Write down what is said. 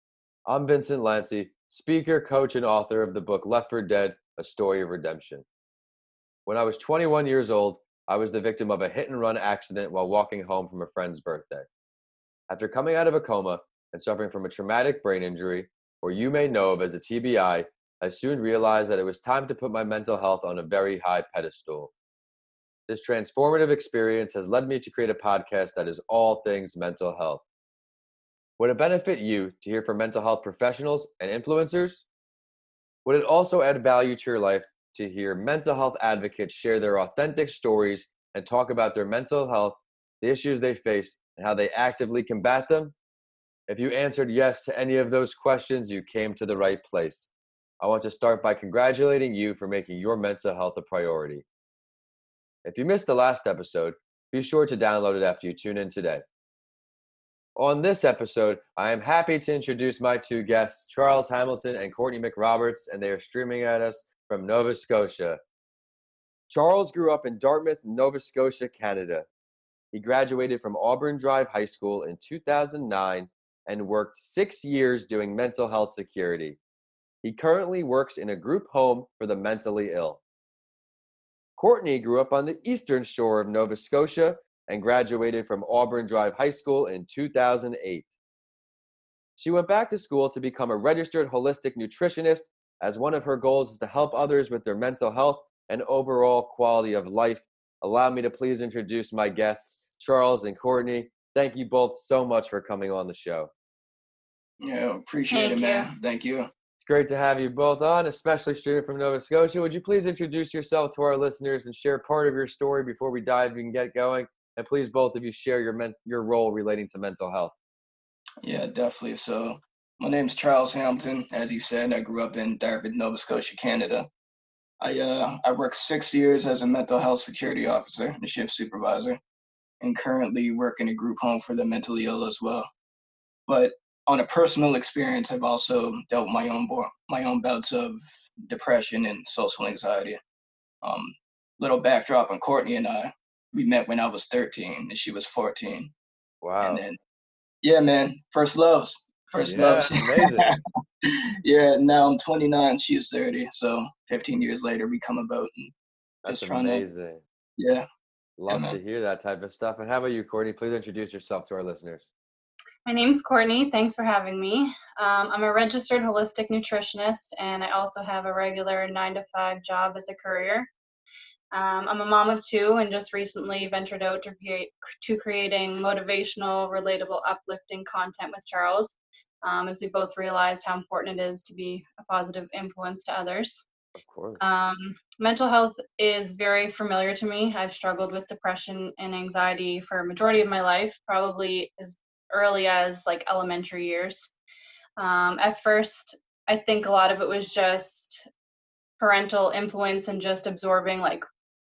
I'm Vincent Lanci, speaker, coach, and author of the book Left for Dead A Story of Redemption. When I was 21 years old, I was the victim of a hit and run accident while walking home from a friend's birthday. After coming out of a coma and suffering from a traumatic brain injury, or you may know of as a TBI, I soon realized that it was time to put my mental health on a very high pedestal. This transformative experience has led me to create a podcast that is all things mental health. Would it benefit you to hear from mental health professionals and influencers? Would it also add value to your life to hear mental health advocates share their authentic stories and talk about their mental health, the issues they face, and how they actively combat them? If you answered yes to any of those questions, you came to the right place. I want to start by congratulating you for making your mental health a priority. If you missed the last episode, be sure to download it after you tune in today. On this episode, I am happy to introduce my two guests, Charles Hamilton and Courtney Macroberts, and they are streaming at us from Nova Scotia. Charles grew up in Dartmouth, Nova Scotia, Canada. He graduated from Auburn Drive High School in 2009 and worked six years doing mental health security. He currently works in a group home for the mentally ill. Courtney grew up on the eastern shore of Nova Scotia and graduated from Auburn Drive High School in 2008. She went back to school to become a registered holistic nutritionist, as one of her goals is to help others with their mental health and overall quality of life. Allow me to please introduce my guests, Charles and Courtney. Thank you both so much for coming on the show. Yeah, appreciate Thank it, man. you. Thank you. Great to have you both on, especially streaming from Nova Scotia. Would you please introduce yourself to our listeners and share part of your story before we dive and get going? And please, both of you, share your men- your role relating to mental health. Yeah, definitely. So, my name's Charles Hamilton. As you said, I grew up in Dartmouth, Nova Scotia, Canada. I uh I worked six years as a mental health security officer and shift supervisor, and currently work in a group home for the mentally ill as well. But on a personal experience, I've also dealt with my own bo- my own bouts of depression and social anxiety. Um, little backdrop on Courtney and I. We met when I was 13 and she was 14. Wow. And then, yeah, man, first loves, first Yeah, loves. amazing. yeah, now I'm 29, she's 30. So 15 years later, we come about. And That's just trying to- amazing. yeah, Love man. to hear that type of stuff. And how about you, Courtney? Please introduce yourself to our listeners. My name's Courtney. Thanks for having me. Um, I'm a registered holistic nutritionist, and I also have a regular nine to five job as a courier. Um, I'm a mom of two, and just recently ventured out to create to creating motivational, relatable, uplifting content with Charles, um, as we both realized how important it is to be a positive influence to others. Of course. Um, mental health is very familiar to me. I've struggled with depression and anxiety for a majority of my life, probably as early as like elementary years. Um, at first, I think a lot of it was just parental influence and just absorbing like